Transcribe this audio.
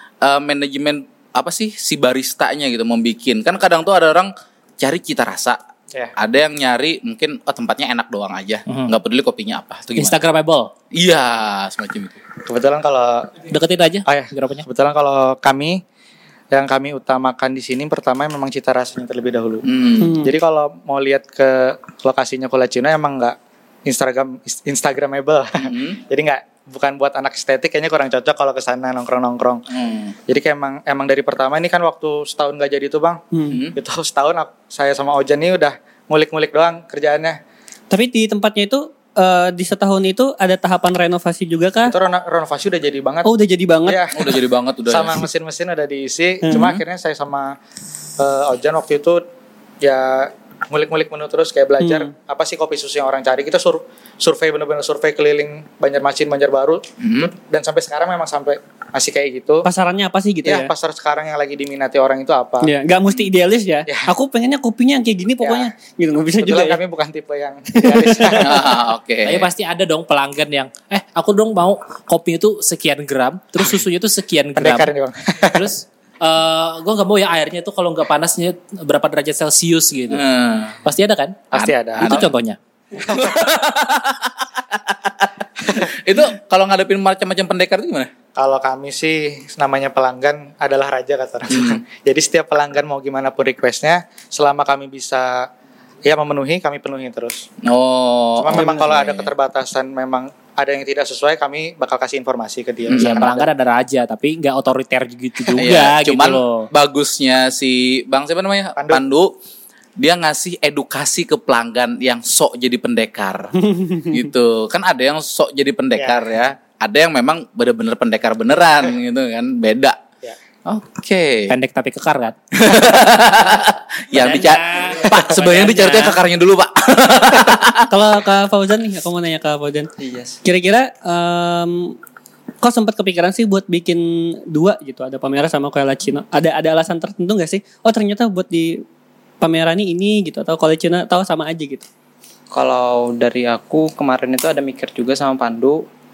uh, manajemen apa sih si baristanya gitu membikin kan kadang tuh ada orang cari cita rasa. Ya. ada yang nyari mungkin oh, tempatnya enak doang aja Mhm. nggak peduli kopinya apa. Itu gimana? Instagramable? Iya semacam itu. Kebetulan kalau deketin aja oh ya kebetulan kalau kami yang kami utamakan di sini pertama memang cita rasanya terlebih dahulu Hmm. jadi kalau mau lihat ke lokasinya Kula Cina emang nggak Instagram Instagramable Hmm. jadi nggak bukan buat anak estetik kayaknya kurang cocok kalau ke sana nongkrong nongkrong Hmm. Jadi kayak emang emang dari pertama ini kan waktu setahun gak jadi itu bang. Hmm. Itu setahun aku- saya sama Ojan ini udah ngulik-ngulik doang kerjaannya. tapi di tempatnya itu eh, di setahun itu ada tahapan renovasi juga kah Itu reno- renovasi udah jadi banget. oh udah jadi banget Iya. udah jadi banget udah Sama mesin-mesin udah diisi. Mhm. Cuma akhirnya saya sama eh, Ojan waktu itu ya ngulik-ngulik menu terus kayak belajar apa sih kopi susu yang orang cari. Kita sur survei bener-bener survei keliling Banjarmasin, Banjarbaru Hmm. dan sampai sekarang memang sampai masih kayak gitu. Pasarannya apa sih gitu ya, ya? pasar sekarang yang lagi diminati orang itu apa? Ya, nggak mesti idealis ya. Ya. Aku pengennya kopinya yang kayak gini pokoknya. Gitu nggak bisa juga Kebetulan ya. kami bukan tipe yang idealis. Ah, Oke. Tapi pasti ada dong pelanggan yang eh aku dong mau kopi itu sekian gram, terus susunya itu sekian gram. Pendekar bang. Terus eh gue nggak mau ya airnya itu kalau nggak panasnya berapa derajat celcius gitu. Hmm. Pasti ada kan? Pasti ada. Itu contohnya. itu kalau ngadepin macam-macam pendekar itu gimana? Kalau kami sih namanya pelanggan adalah raja kata orang. Hmm. Jadi setiap pelanggan mau gimana pun requestnya, selama kami bisa ya memenuhi, kami penuhi terus. Oh. Cuma memang kalau iya, ada keterbatasan, memang ada yang tidak sesuai, kami bakal kasih informasi ke dia. Ya Misalkan pelanggan ada- ada raja tapi nggak otoriter gitu juga Iya, gitu cuman loh. bagusnya si Bang siapa namanya? Pandu. Pandu. dia ngasih edukasi ke pelanggan yang sok jadi pendekar. gitu. Kan ada yang sok jadi pendekar ya. Ada yang memang bener-bener pendekar beneran gitu kan. Beda. Oke. Pendek tapi kekar kan. yang dicari Pak, sebenarnya Badannya. dicari kekarnya dulu, Pak. Kalau ke Fauzan nih, aku mau nanya ke Fauzan. Iya. Kira-kira em, kok sempat kepikiran sih buat bikin dua gitu, ada pameran sama Cina. Ada ada alasan tertentu gak sih? Oh ternyata buat di pameran ini gitu atau Cina tahu sama aja gitu. Kalau dari aku kemarin itu ada mikir juga sama Pandu.